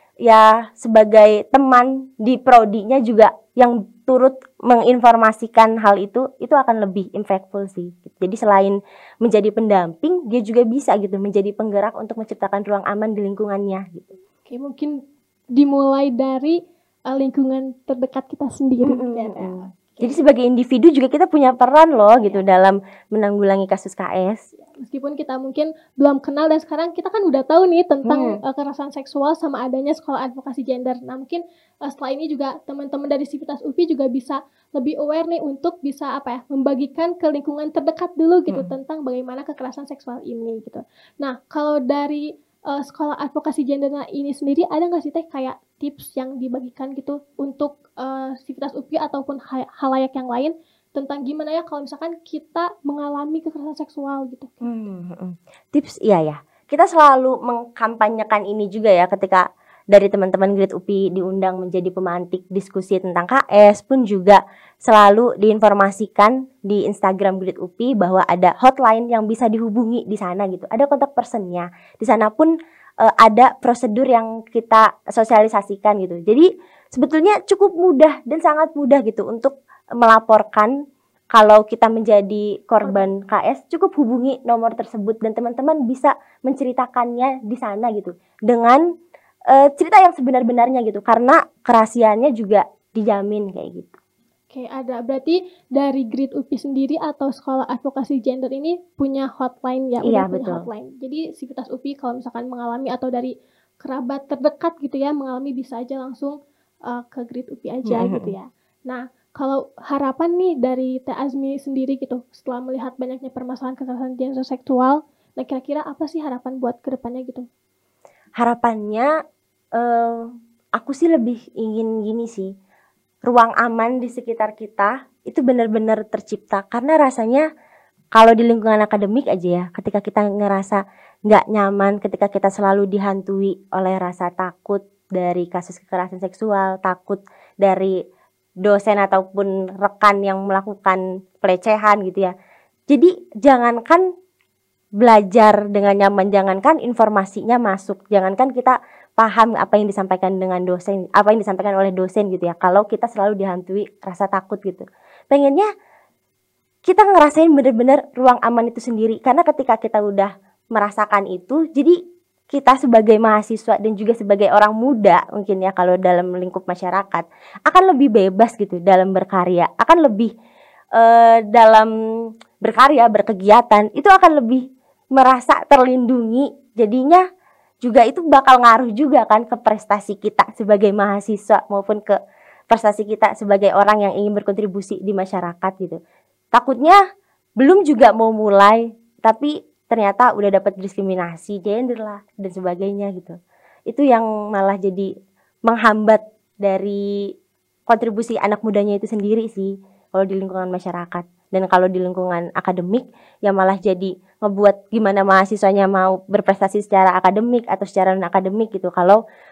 ya sebagai teman di prodinya juga yang turut menginformasikan hal itu itu akan lebih impactful sih. Jadi selain menjadi pendamping, dia juga bisa gitu menjadi penggerak untuk menciptakan ruang aman di lingkungannya gitu. Oke, mungkin dimulai dari uh, lingkungan terdekat kita sendiri. Mm -hmm. ya. Jadi sebagai individu juga kita punya peran loh gitu ya. dalam menanggulangi kasus KS. Meskipun kita mungkin belum kenal dan sekarang kita kan udah tahu nih tentang hmm. uh, kekerasan seksual sama adanya sekolah advokasi gender. Nah mungkin uh, setelah ini juga teman-teman dari Sivitas UPI juga bisa lebih aware nih untuk bisa apa ya membagikan ke lingkungan terdekat dulu gitu hmm. tentang bagaimana kekerasan seksual ini gitu. Nah kalau dari uh, sekolah advokasi gender ini sendiri ada nggak sih teh kayak tips yang dibagikan gitu untuk uh, Sivitas UPI ataupun halayak yang lain tentang gimana ya kalau misalkan kita mengalami kekerasan seksual gitu. Hmm, hmm. tips iya ya. Kita selalu mengkampanyekan ini juga ya ketika dari teman-teman Grid UPI diundang menjadi pemantik diskusi tentang KS pun juga selalu diinformasikan di Instagram Grid UPI bahwa ada hotline yang bisa dihubungi di sana gitu. Ada kontak personnya. Di sana pun uh, ada prosedur yang kita sosialisasikan gitu. Jadi sebetulnya cukup mudah dan sangat mudah gitu untuk melaporkan kalau kita menjadi korban KS cukup hubungi nomor tersebut dan teman-teman bisa menceritakannya di sana gitu dengan uh, cerita yang sebenar-benarnya gitu karena kerahasiaannya juga dijamin kayak gitu. Oke, ada berarti dari Grid UPI sendiri atau sekolah advokasi gender ini punya hotline ya, iya, punya betul. hotline. Jadi Sivitas UPI kalau misalkan mengalami atau dari kerabat terdekat gitu ya mengalami bisa aja langsung uh, ke Grid UPI aja mm -hmm. gitu ya. Nah, kalau harapan nih dari Teh Azmi sendiri gitu setelah melihat banyaknya permasalahan kekerasan gender seksual, nah kira-kira apa sih harapan buat ke depannya gitu? Harapannya uh, aku sih lebih ingin gini sih ruang aman di sekitar kita itu benar-benar tercipta. Karena rasanya kalau di lingkungan akademik aja ya ketika kita ngerasa nggak nyaman ketika kita selalu dihantui oleh rasa takut dari kasus kekerasan seksual takut dari dosen ataupun rekan yang melakukan pelecehan gitu ya. Jadi jangankan belajar dengan nyaman. Jangankan informasinya masuk. Jangankan kita paham apa yang disampaikan dengan dosen apa yang disampaikan oleh dosen gitu ya. Kalau kita selalu dihantui rasa takut gitu. Pengennya kita ngerasain bener-bener ruang aman itu sendiri. Karena ketika kita udah merasakan itu jadi kita sebagai mahasiswa dan juga sebagai orang muda mungkin ya kalau dalam lingkup masyarakat akan lebih bebas gitu dalam berkarya. Akan lebih uh, dalam berkarya berkegiatan itu akan lebih merasa terlindungi jadinya juga itu bakal ngaruh juga kan ke prestasi kita sebagai mahasiswa maupun ke prestasi kita sebagai orang yang ingin berkontribusi di masyarakat gitu. Takutnya belum juga mau mulai tapi ternyata udah dapat diskriminasi gender lah dan sebagainya gitu. Itu yang malah jadi menghambat dari kontribusi anak mudanya itu sendiri sih kalau di lingkungan masyarakat dan kalau di lingkungan akademik ya malah jadi ngebuat gimana mahasiswanya mau berprestasi secara akademik atau secara non akademik gitu kalau